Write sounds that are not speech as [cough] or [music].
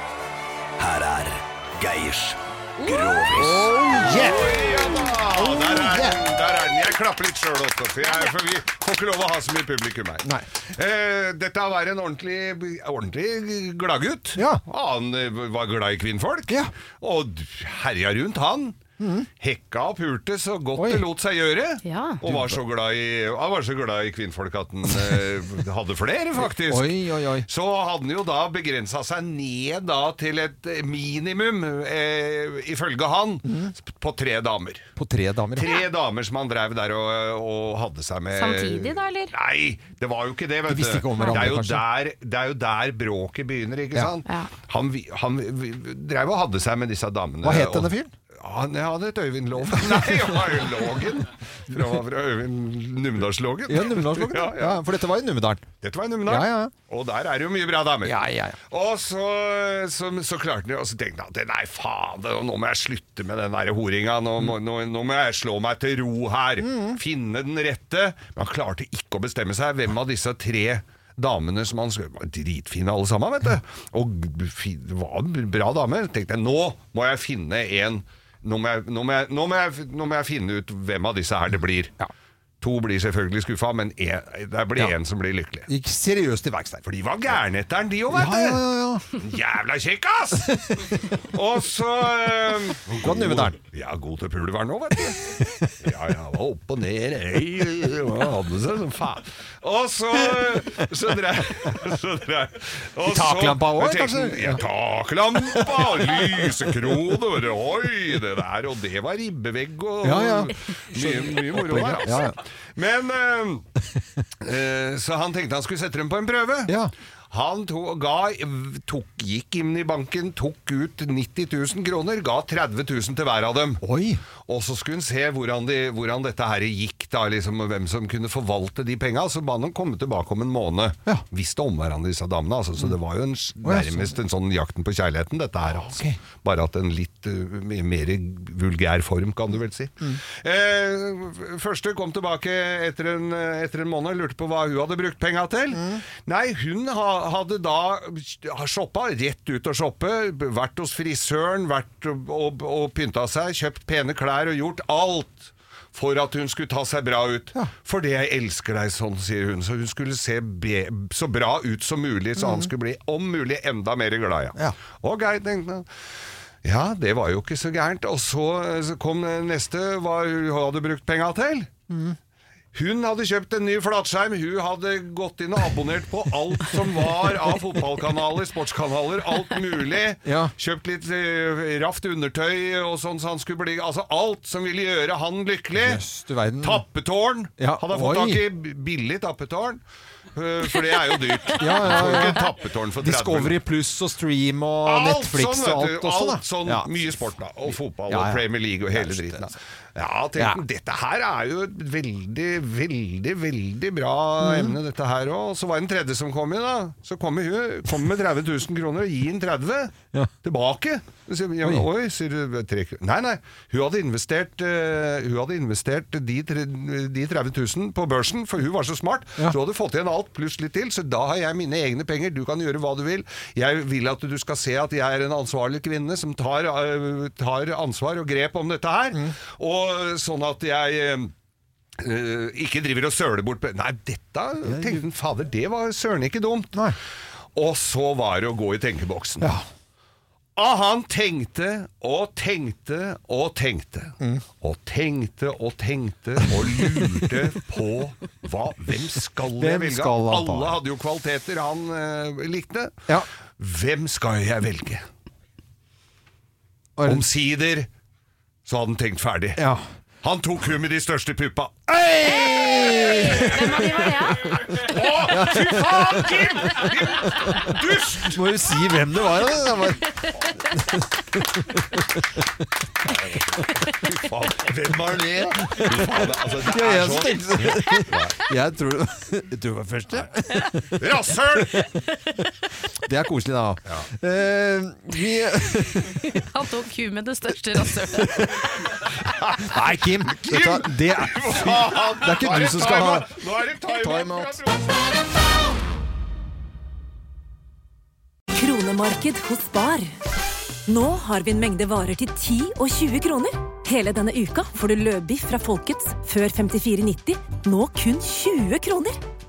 Her er Geirs Grovis. Ja, der er den. Der er den. Jeg klapper litt sjøl også, for, jeg, for vi får ikke lov å ha så mye publikum her. Nei. Eh, dette var en ordentlig, ordentlig gladgutt. Ja. Han eh, var glad i kvinnfolk, Ja. Mm. og d- herja rundt, han. Hekka og pulte så godt Oi. det lot seg gjøre. Ja. Og var så glad i, han var så glad i kvinnfolk at han eh, hadde [laughs] flere, faktisk. Oi, oi, oi. Så hadde han jo da begrensa seg ned da til et eh, minimum, eh, ifølge han, Mhm. sp- på tre damer. På tre damer. Tre damer som han drev der og, og hadde seg med Samtidig da, eller? Nei, det var jo ikke det, vet De visste ikke om du. hverandre, det, er jo der, kanskje? det er jo der bråket begynner, ikke Ja. sant? Ja. Han, vi- han vi- drev og hadde seg med disse damene. Hva het og- denne fyren? Han jeg hadde et Øyvind Lov. [laughs] Nei, han var jo Lågen. Fra, fra Øyvind Numedalslågen. Ja, Numedalslågen. Ja, ja. Ja, for dette var i Numedal. Dette var i Numedal. Ja, ja. Og der er det jo mye bra damer. Ja, ja, ja. Og så, så, så klarte han jo, og så tenkte han at nei, faen, det- nå må jeg slutte med den der horinga. Nå må, nå, nå må jeg slå meg til ro her. Mm. Finne den rette. Men han klarte ikke å bestemme seg. Hvem av disse tre damene som han skulle var Dritfine alle sammen, vet du. Og fi- det var en bra dame. Tenkte jeg, nå må jeg finne en nå må, jeg, nå, må jeg, nå, må jeg, nå må jeg finne ut hvem av disse her det blir. To blir selvfølgelig skuffa, men en, det blir én som blir lykkelig. Gikk seriøst til verks der. For de var gærne etter den, de òg, vet Ja, ja, ja, ja. du! Sånn Jævla kjekkas! Og så eh, God Numedalen. Ja, god til pulveren òg, vet du. Ja, ja, var opp og ned ei, hva Hadde seg som faen. Og så Så drev så drev- og I taklampa så- også, jeg tenkte, kanskje? Ja, taklampa, lysekrone Oi, det der og det var ribbevegg og Ja, ja. Mye, mye moro der, altså. Ja, ja. Men eh, eh, Så han tenkte han skulle sette dem på en prøve. Ja. Han to, ga, tok, gikk inn i banken, tok ut 90 000 kroner, ga 30 000 til hver av dem. Oi. Og så skulle hun se hvordan, de, hvordan dette her gikk, da, liksom, og hvem som kunne forvalte de penga. Så ba han dem komme tilbake om en måned. Ja. Visste om hverandre, disse damene. Altså, så det var jo en, s- Å, ja, så- nærmest en sånn Jakten på kjærligheten, dette her. Altså. Ok. Bare at en litt uh, mer vulgær form, kan du vel si. Mm. Eh, første kom tilbake etter en, etter en måned, lurte på hva hun hadde brukt penga til. Mm. Nei, hun ha, hadde da har shoppa, rett ut og shoppe, vært hos frisøren, vært og, og, og pynta seg, kjøpt pene klær og gjort alt. For at hun skulle ta seg bra ut. Fordi jeg elsker deg sånn, sier hun. Så hun skulle se be så bra ut som mulig, så han skulle bli om mulig enda mer glad i Ja. henne. Ok, tenkte han. Ja, det var jo ikke så gærent. Og så, så kom eh, neste, hva hun hadde brukt penga til. Hun hadde kjøpt en ny flatskjerm, hun hadde gått inn og abonnert på alt som var av fotballkanaler, sportskanaler, alt mulig. Ja. Kjøpt litt eh, raft undertøy og sånn så han skulle bli Altså alt som ville gjøre han lykkelig. Jøss, du verden. Tappetårn. Ja, hadde han fått oi. tak i billig tappetårn. eh, For det er jo dyrt. Ja, ja, Får ja. ikke Tappetårn for 30 Discovery Pluss og Stream og Alt Netflix sånn, og vet alt du, også, da. Alt sånn, Ja. Mye sport, da. Og Ja, fotball ja. og Premier League og hele Det er driten. det, da. Ja, tenkte Ja. han, dette her er jo et veldig, veldig, veldig bra Mhm. emne, dette her òg. Så var det en tredje som kom inn, da. Så kommer hun kom med 30 000 kroner og gir en 30 Ja. tilbake. Så sier vi, ja, Oi. oi, sier du. Tre, kr- nei, nei. Hun hadde investert, eh, hun hadde investert de, tre- de 30 000 på børsen, for hun var så smart. Ja. Så hadde du fått igjen alt, pluss litt til. Så da har jeg mine egne penger. Du kan gjøre hva du vil. Jeg vil at du skal se at jeg er en ansvarlig kvinne som tar, eh, tar ansvar og grep om dette her. Mm. Og sånn at jeg eh, eh, ikke driver og søler bort pe- Nei, dette tenkte han Fader, det var søren ikke dumt. Nei. Og så var det å gå i tenkeboksen. Ja. Og han tenkte og tenkte og tenkte. Mm. Og tenkte og tenkte og [laughs] lurte på hva, hvem skal jeg Hvem velge? skal han ta? Alle hadde jo kvaliteter han eh, likte. Ja. Hvem skal jeg velge? Og- Omsider så hadde han tenkt ferdig. ja. Han tok hun med de største puppa. Hvem av de var det? ja? Å, fy faen, Kim! Dust! Må jo si hvem det var. da. Det var- Fy faen, Hvem var det? Fy faen, altså, det Ja, er jeg så- som tenkte Jeg tror, jeg tror det sånn? var første. Rasshøl! Det er koselig, da. Eh, vi, [laughs] Han tok ku med det største rasshølet. nei, Kim! Vet du hva, det er Det er ikke du som skal ha- Nå er det Time time-out! out. fra Trond. Kronemarked hos Bar. Nå har vi en mengde varer til 10 og 20 kroner. Hele denne uka får du løbiff fra Folkets før 54,90, nå kun 20 kroner.